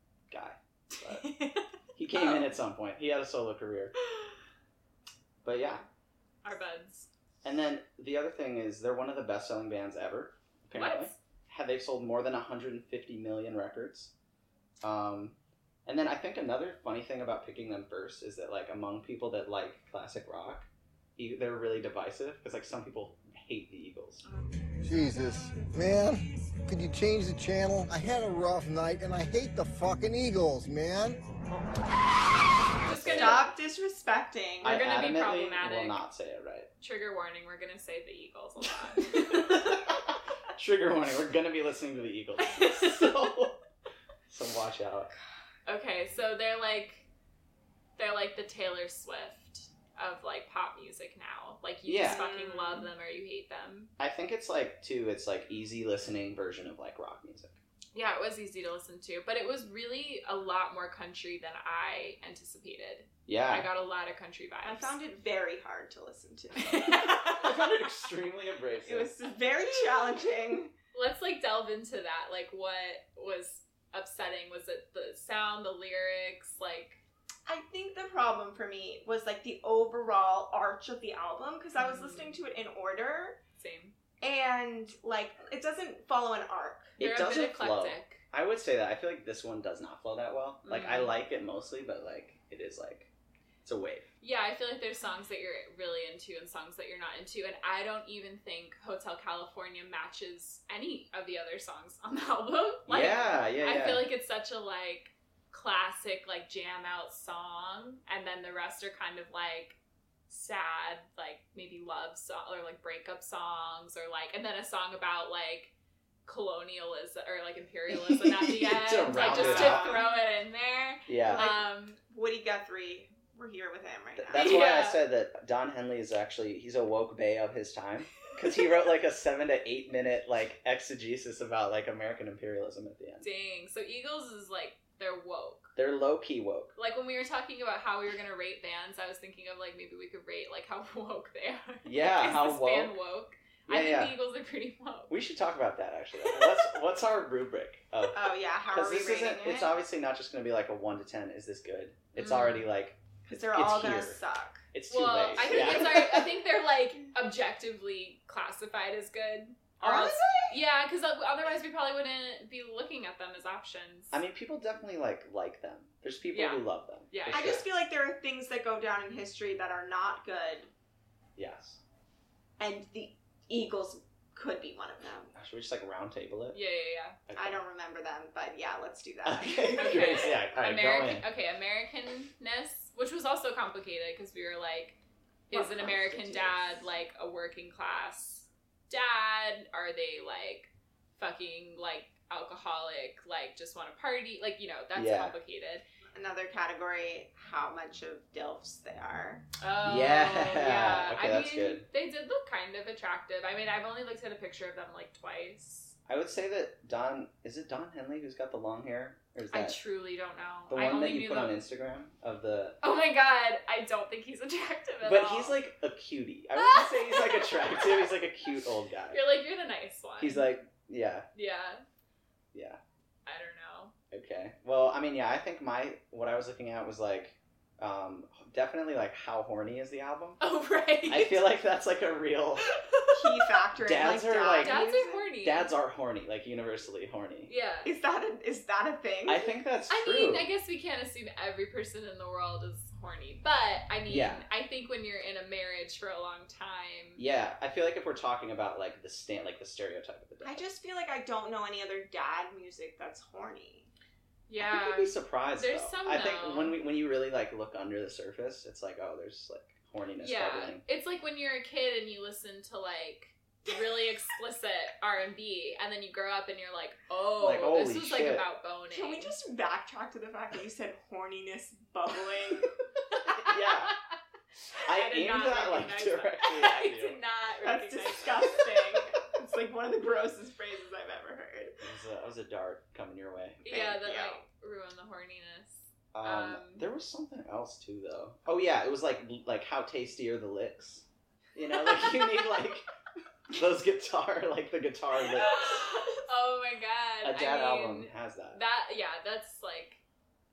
guy. But he came in Oh. at some point. He had a solo career. But yeah. Our buds. And then the other thing is they're one of the best selling bands ever, apparently. What? had they've sold more than 150 million records. Um, and then I think another funny thing about picking them first is that like among people that like classic rock, e- they're really divisive because like some people hate the Eagles. Jesus, man, could you change the channel? I had a rough night and I hate the fucking Eagles, man. Just gonna Stop disrespecting. We're I gonna be adamantly problematic. Will not say it right. trigger warning. We're gonna say the Eagles a lot. Trigger warning: We're gonna be listening to the Eagles, so so watch out. Okay, so they're like they're like the Taylor Swift of like pop music now. Like you just Yeah. fucking love them or you hate them. I think it's like too. It's like easy listening version of like rock music. Yeah, it was easy to listen to, but it was really a lot more country than I anticipated. Yeah, I got a lot of country I vibes. found it very hard to listen to. I found it extremely abrasive. it was very challenging. Let's like delve into that. Like what was upsetting? Was it the sound, the lyrics, like I think the problem for me was like the overall arch of the album because I was Mm. Mhm. listening to it in order same? and like it doesn't follow an arc. it They're a bit doesn't flow. eclectic. I would say that. I feel like this one does not flow that well. Like I Mhm. like it mostly, but like it is like it's a wave. Yeah, I feel like there's songs that you're really into and songs that you're not into, and I don't even think Hotel California matches any of the other songs on the album. Like, yeah, yeah, yeah. I feel like it's such a like classic like jam out song, and then the rest are kind of like sad, like maybe love song or like breakup songs, or like, and then a song about like colonialism or like imperialism at the To end, like round just it to out. throw it in there. yeah. Like, Um, Woody Guthrie, we're here with him right Th- now. That's why I Yeah. said that Don Henley is actually he's a woke bay of his time because he wrote like a seven to eight minute like exegesis about like American imperialism at the end. dang, so Eagles is like they're woke. They're low key woke. like when we were talking about how we were gonna rate bands, I was thinking of like maybe we could rate like how woke they are. Yeah, Is how this band woke? I Yeah, think yeah. the Eagles are pretty woke. We should talk about that actually. What's what's our rubric of Oh yeah, how are because we this rating isn't. it? It's obviously not just going to be like a one to ten. Is this good? It's Mm. already like Because they're it's all gonna here. suck. it's too well, late. I think yeah. it's our, I think they're like objectively classified as good. Or Are else- yeah, because otherwise we probably wouldn't be looking at them as options. I mean, people definitely like like them. There's people Yeah. who love them. Yeah. for I sure. just feel like there are things that go down in history that are not good, yes. and the Eagles could be one of them. Gosh, Should we just like round table it? Yeah, yeah, Okay. I don't remember them, but yeah, let's do that. Okay. Okay. Great. Yeah. All yeah. right. American. Go in. Okay, Americanness, which was also complicated because we were like, What is an American constitutes? dad like a working class dad? Are they like fucking like alcoholic? Like just want to party? Like you know that's Yeah. complicated. Another category: how much of dilfs they are. Oh, Yeah. yeah. Okay, I that's mean, good. they did look kind of attractive. I mean, I've only looked at a picture of them like twice. I would say that Don is it Don Henley who's got the long hair, or is I that truly don't the know. I one only that you knew put them. on Instagram of the? Oh my god, I don't think he's attractive at But all. he's like a cutie. I wouldn't say he's like attractive. He's like a cute old guy. You're like, you're the nice one. He's like, yeah, yeah, yeah, I don't know. okay. Well, I mean, yeah, I think my what I was looking at was like, um, definitely like how horny is the album. Oh, right. I feel like that's like a real. Key factor. in, Dads like, are, dad like- Dads music. are horny. Dads are horny, like universally horny. Yeah. Is that a, is that a thing? I think that's I true. mean, I guess we can't assume every person in the world is horny, but I mean, Yeah. I think when you're in a marriage for a long time, Yeah, I feel like if we're talking about like the stand, like the stereotype of the dad, I just feel like I don't know any other dad music that's horny. I think yeah, you'd be surprised. There's though. some, I though. think when we when you really like look under the surface, it's like oh, there's like horniness yeah. bubbling. It's like when you're a kid and you listen to like really explicit R and B, and then you grow up and you're like, oh, Like, this holy was like shit. about boning. Can we just backtrack to the fact that you said horniness bubbling? yeah, I, did aimed not that like recognize directly that. at I you. did not That's recognize that. disgusting. it's like one of the grossest phrases I've ever heard. It was, a, it was a dart coming your way. Yeah, that Thank you. like ruined the horniness. Um, Um, there was something else too, though. Oh yeah, it was like like how tasty are the licks? You know, like you need like those guitar, like the guitar licks. oh my god! A dad I mean, album has that. That yeah, that's like,